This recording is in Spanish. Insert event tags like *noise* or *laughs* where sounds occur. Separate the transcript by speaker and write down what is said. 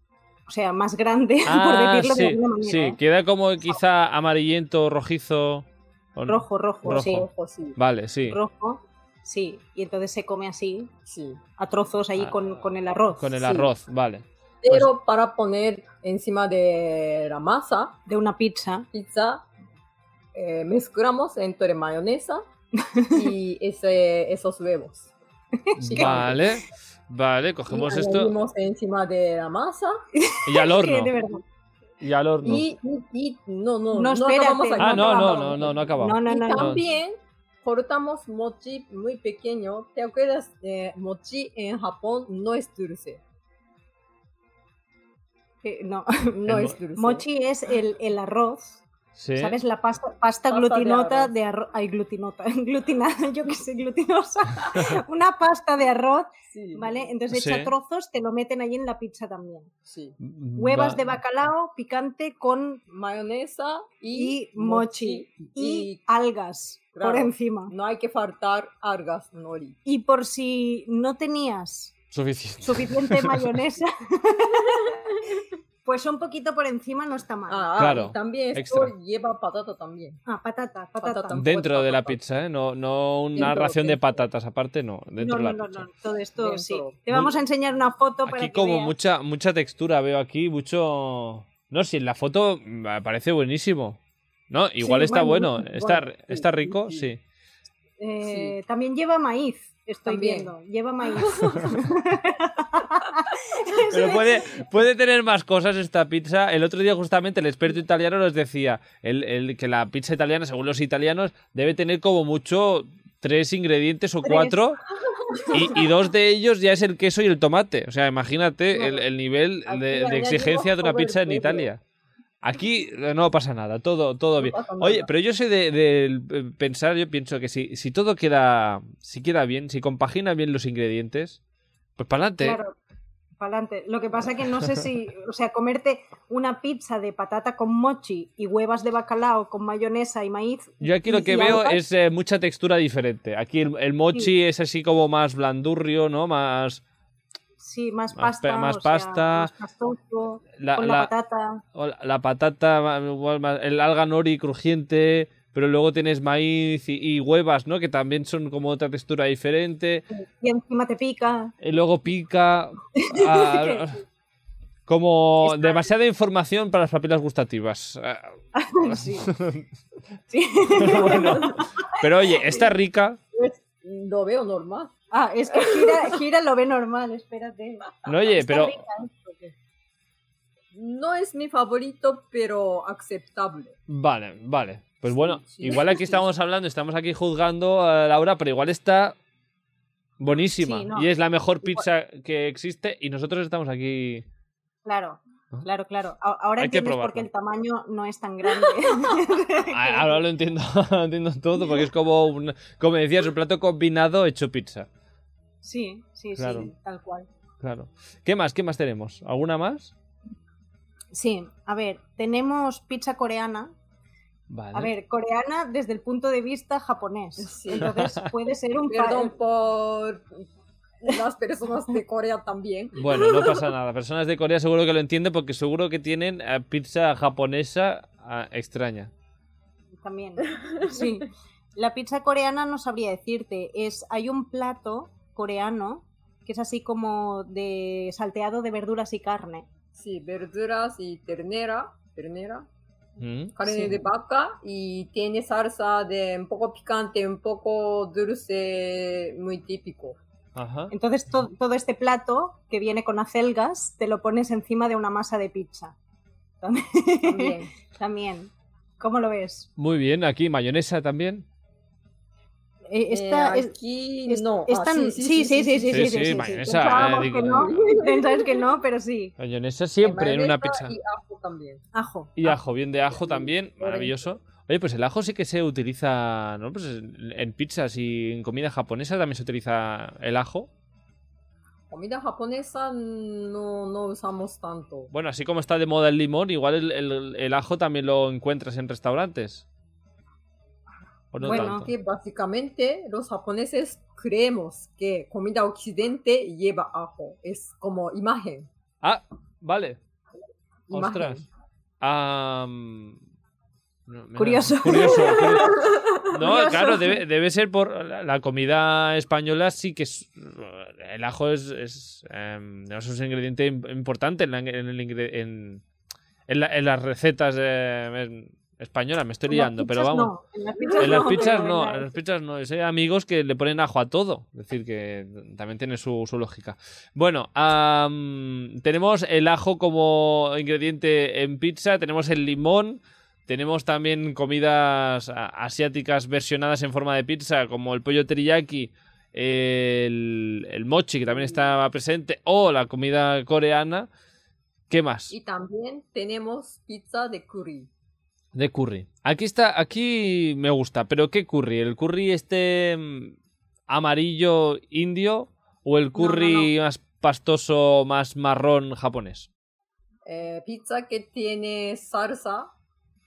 Speaker 1: o sea, más grande, *laughs* por
Speaker 2: Ah,
Speaker 1: decirlo
Speaker 2: sí,
Speaker 1: de alguna manera.
Speaker 2: sí,
Speaker 1: ¿eh?
Speaker 2: queda como quizá amarillento, rojizo. o no.
Speaker 1: Rojo, rojo,
Speaker 2: Rojo.
Speaker 1: sí,
Speaker 3: Ojo, sí.
Speaker 2: Vale, sí.
Speaker 1: rojo, sí, y entonces se come así,
Speaker 3: sí.
Speaker 1: a trozos ahí
Speaker 2: Ah,
Speaker 1: con, con el arroz.
Speaker 2: Con el
Speaker 3: sí.
Speaker 2: arroz, vale.
Speaker 3: Pero para poner encima de la masa,
Speaker 1: De una pizza,
Speaker 3: pizza, eh, mezclamos entre mayonesa
Speaker 2: *laughs*
Speaker 3: y ese, esos huevos.
Speaker 2: Vale. Vale, cogemos
Speaker 3: y
Speaker 2: esto
Speaker 3: añadimos encima de la masa
Speaker 2: y al
Speaker 1: *laughs* que
Speaker 2: horno.
Speaker 1: de verdad.
Speaker 2: Y al horno.
Speaker 3: y, y- y- no, no,
Speaker 1: No,
Speaker 3: no,
Speaker 1: espérate.
Speaker 3: acabamos aquí.
Speaker 2: Ah, no, no,
Speaker 1: acabamos.
Speaker 2: no, no, no
Speaker 1: No,
Speaker 2: acabamos.
Speaker 1: no, no,
Speaker 3: Y
Speaker 1: no.
Speaker 3: también cortamos mochi muy pequeño. ¿Te acuerdas? Eh, mochi en Japón no es dulce.
Speaker 1: Eh, no.
Speaker 3: No
Speaker 2: El
Speaker 3: es dulce.
Speaker 1: Mochi es el, el arroz,
Speaker 2: Sí.
Speaker 1: ¿sabes? La pasta, pasta
Speaker 3: de
Speaker 1: glutinota
Speaker 3: arroz.
Speaker 1: de arroz. Ay, glutinota, *laughs* glutinada, yo que sé, glutinosa. una pasta de arroz,
Speaker 3: Sí,
Speaker 1: ¿vale? Entonces,
Speaker 2: Sí.
Speaker 1: echa trozos, te lo meten allí en la pizza también.
Speaker 3: sí.
Speaker 1: Huevas
Speaker 2: Mm, Va-
Speaker 1: de bacalao picante con
Speaker 3: Mayonesa
Speaker 1: y
Speaker 3: y,
Speaker 1: mochi y, algas
Speaker 3: claro.
Speaker 1: por encima.
Speaker 3: No hay que faltar algas nori.
Speaker 1: Y por si no tenías
Speaker 2: Suficiente.
Speaker 1: suficiente mayonesa, *laughs* pues un poquito por encima no está mal. Ah,
Speaker 3: Ah, ah,
Speaker 2: Claro,
Speaker 3: y también esto
Speaker 2: extra.
Speaker 3: lleva patata también.
Speaker 1: patata, patata.
Speaker 3: Patata.
Speaker 2: Dentro de la pizza, ¿eh? No, no una
Speaker 3: Dentro,
Speaker 2: ración de
Speaker 3: dentro.
Speaker 2: patatas aparte, no. Dentro de
Speaker 1: No,
Speaker 2: la
Speaker 1: no, no,
Speaker 2: pizza.
Speaker 1: no, todo esto
Speaker 3: Dentro.
Speaker 1: sí. Te vamos a enseñar una foto para
Speaker 2: Aquí
Speaker 1: que
Speaker 2: como
Speaker 1: veas.
Speaker 2: mucha, mucha textura veo aquí, mucho... No, si en la foto me parece buenísimo. No, igual está bueno,
Speaker 3: bueno,
Speaker 2: está,
Speaker 3: bueno, sí,
Speaker 2: está rico,
Speaker 3: sí,
Speaker 2: sí.
Speaker 1: Eh, También lleva maíz. Estoy
Speaker 3: También.
Speaker 1: viendo. Lleva maíz.
Speaker 3: *laughs*
Speaker 1: *laughs*
Speaker 2: Pero puede, puede tener más cosas esta pizza. El otro día justamente el experto italiano nos decía el, el- que la pizza italiana, según los italianos, debe tener como mucho tres ingredientes o
Speaker 1: Tres.
Speaker 2: cuatro. Y,
Speaker 3: *laughs*
Speaker 2: y dos de ellos ya es el queso y el tomate. O sea, imagínate el, el nivel
Speaker 3: Aquí
Speaker 2: de, de
Speaker 3: añadimos
Speaker 2: exigencia de una
Speaker 3: todo el
Speaker 2: pizza en
Speaker 3: pueblo.
Speaker 2: Italia. Aquí eh, no pasa nada, todo, todo bien.
Speaker 3: pasa nada.
Speaker 2: Oye, pero yo soy de, del, eh, pensar, yo pienso que si, si todo queda, si queda bien, si compagina bien los ingredientes, pues para adelante.
Speaker 1: Claro, pa'lante. Lo que pasa que no
Speaker 2: *laughs*
Speaker 1: sé si, o sea, comerte una pizza de patata con mochi y huevas de bacalao con mayonesa y maíz.
Speaker 2: Yo aquí
Speaker 1: y-
Speaker 2: lo que
Speaker 1: y
Speaker 2: veo
Speaker 1: algas,
Speaker 2: es eh, mucha textura diferente. Aquí el, el mochi es así como más blandurrio, ¿no? Más
Speaker 1: Sí, más
Speaker 2: más
Speaker 1: pasta.
Speaker 2: pe- más
Speaker 1: o sea,
Speaker 2: pasta.
Speaker 1: más pastoso,
Speaker 2: la,
Speaker 1: con la,
Speaker 2: la-
Speaker 1: patata.
Speaker 2: o la- la patata, ma- igual más- el alga nori crujiente, pero luego tienes maíz y, y huevas, ¿no? Que también son como otra textura diferente.
Speaker 1: Y encima te pica.
Speaker 2: Y luego
Speaker 1: *laughs*
Speaker 2: pica. ah, como demasiada información para las papilas
Speaker 1: *laughs*
Speaker 2: gustativas. Ah, *laughs*
Speaker 1: Sí. Sí.
Speaker 2: bueno. Pero oye, está rica.
Speaker 3: Lo veo normal.
Speaker 1: Ah, es que
Speaker 2: *laughs*
Speaker 1: gira, gira lo ve normal, espérate.
Speaker 2: No, oye,
Speaker 1: Está
Speaker 2: pero.
Speaker 1: rica, ¿eh?
Speaker 3: No es mi favorito, pero aceptable.
Speaker 2: Vale, vale. Pues bueno,
Speaker 3: sí,
Speaker 2: igual aquí
Speaker 3: sí.
Speaker 2: estamos hablando, estamos aquí juzgando a Laura, pero igual está buenísima.
Speaker 1: Sí, no.
Speaker 2: Y es la mejor pizza que existe y nosotros estamos aquí.
Speaker 1: Claro,
Speaker 2: ¿No?
Speaker 1: claro, claro. A- Ahora
Speaker 2: Hay que
Speaker 1: entiendes por
Speaker 2: probarla.
Speaker 1: qué el tamaño no es tan
Speaker 2: *laughs*
Speaker 1: grande.
Speaker 2: Ah, Ahora lo entiendo, *laughs* lo entiendo todo, porque es como un, como decías, un plato combinado hecho pizza.
Speaker 1: Sí, sí,
Speaker 2: Claro.
Speaker 1: sí, tal cual.
Speaker 2: Claro. ¿Qué más? ¿Qué más tenemos? ¿Alguna más?
Speaker 1: Sí, a ver, tenemos pizza coreana.
Speaker 2: Vale.
Speaker 1: A ver, coreana desde el punto de vista japonés.
Speaker 3: Sí.
Speaker 1: Entonces puede ser
Speaker 3: *laughs*
Speaker 1: un pa-
Speaker 3: Perdón por las personas de Corea también.
Speaker 2: Bueno, no pasa nada. Personas de Corea seguro que lo entienden porque seguro que tienen eh, pizza japonesa eh, extraña.
Speaker 3: *laughs*
Speaker 1: también. Sí. La pizza coreana no sabría decirte. Es, hay un plato coreano que es así como de salteado de verduras y carne.
Speaker 3: Sí, verduras y ternera, ternera,
Speaker 2: ¿Mm?
Speaker 3: carne
Speaker 1: Sí.
Speaker 3: de vaca y tiene salsa de un poco picante, un poco dulce, muy típico.
Speaker 2: Ajá.
Speaker 1: Entonces to- todo este plato que viene con acelgas te lo pones encima de una masa de pizza. También.
Speaker 3: También.
Speaker 1: *laughs* También. ¿Cómo lo ves?
Speaker 2: Muy bien, aquí mayonesa también.
Speaker 1: Eh, Esta
Speaker 3: Esta,
Speaker 1: es-
Speaker 3: aquí
Speaker 1: es-
Speaker 3: no. Ah,
Speaker 1: están- sí, sí, sí,
Speaker 2: sí,
Speaker 1: sí, sí,
Speaker 2: sí,
Speaker 1: sí, sí.
Speaker 2: mayonesa,
Speaker 1: Pensábamos
Speaker 2: eh, digo-
Speaker 1: que
Speaker 3: *laughs*
Speaker 1: no, *laughs* pensáis que no, pero sí.
Speaker 2: Mayonesa siempre en una
Speaker 3: Mayonesa
Speaker 2: pizza.
Speaker 3: Y ajo también.
Speaker 1: Ajo.
Speaker 2: Y ajo, bien de ajo también,
Speaker 3: correcto.
Speaker 2: maravilloso. Oye, pues el ajo sí que se utiliza, ¿no? Pues en, en pizzas y en comida japonesa también se utiliza el ajo.
Speaker 3: Comida japonesa no, no usamos tanto.
Speaker 2: Bueno, así como está de moda el limón, igual el, el- el ajo también lo encuentras en restaurantes. ¿O no
Speaker 1: Bueno,
Speaker 2: tanto?
Speaker 3: Que básicamente los japoneses creemos que comida occidente lleva ajo. Es como imagen.
Speaker 2: Ah, vale.
Speaker 3: imagen.
Speaker 2: Ostras. Am, no, mira, Curioso.
Speaker 1: Curioso. *laughs*
Speaker 2: curioso. No,
Speaker 1: Curioso.
Speaker 2: claro, debe, debe ser por la, la comida española sí que es, el ajo es, es, em, es un ingrediente im- importante en, la- en el ingre- en- en la- en las recetas em, en- españolas. Me estoy
Speaker 1: En las
Speaker 2: liando, pero
Speaker 1: pizzas
Speaker 2: vamos.
Speaker 1: no, En las *laughs* pizzas
Speaker 2: En las
Speaker 1: no,
Speaker 2: pizzas
Speaker 1: pero
Speaker 2: no,
Speaker 1: en
Speaker 2: en
Speaker 1: la-
Speaker 2: las pizzas no. Es, eh, amigos que le ponen ajo a todo. Es decir, que también tiene su, su lógica. Bueno, am, tenemos el ajo como ingrediente en pizza, tenemos el limón, tenemos también comidas a- asiáticas versionadas en forma de pizza, como el pollo teriyaki, el, el mochi, que
Speaker 1: Mm.
Speaker 2: también está presente, o la comida coreana. ¿Qué más?
Speaker 3: Y también tenemos pizza de curry.
Speaker 2: De curry. Aquí está, aquí me gusta, pero ¿qué curry? ¿El curry este mm, amarillo indio o el curry más pastoso, más marrón japonés? *laughs*
Speaker 3: Eh, pizza que tiene salsa.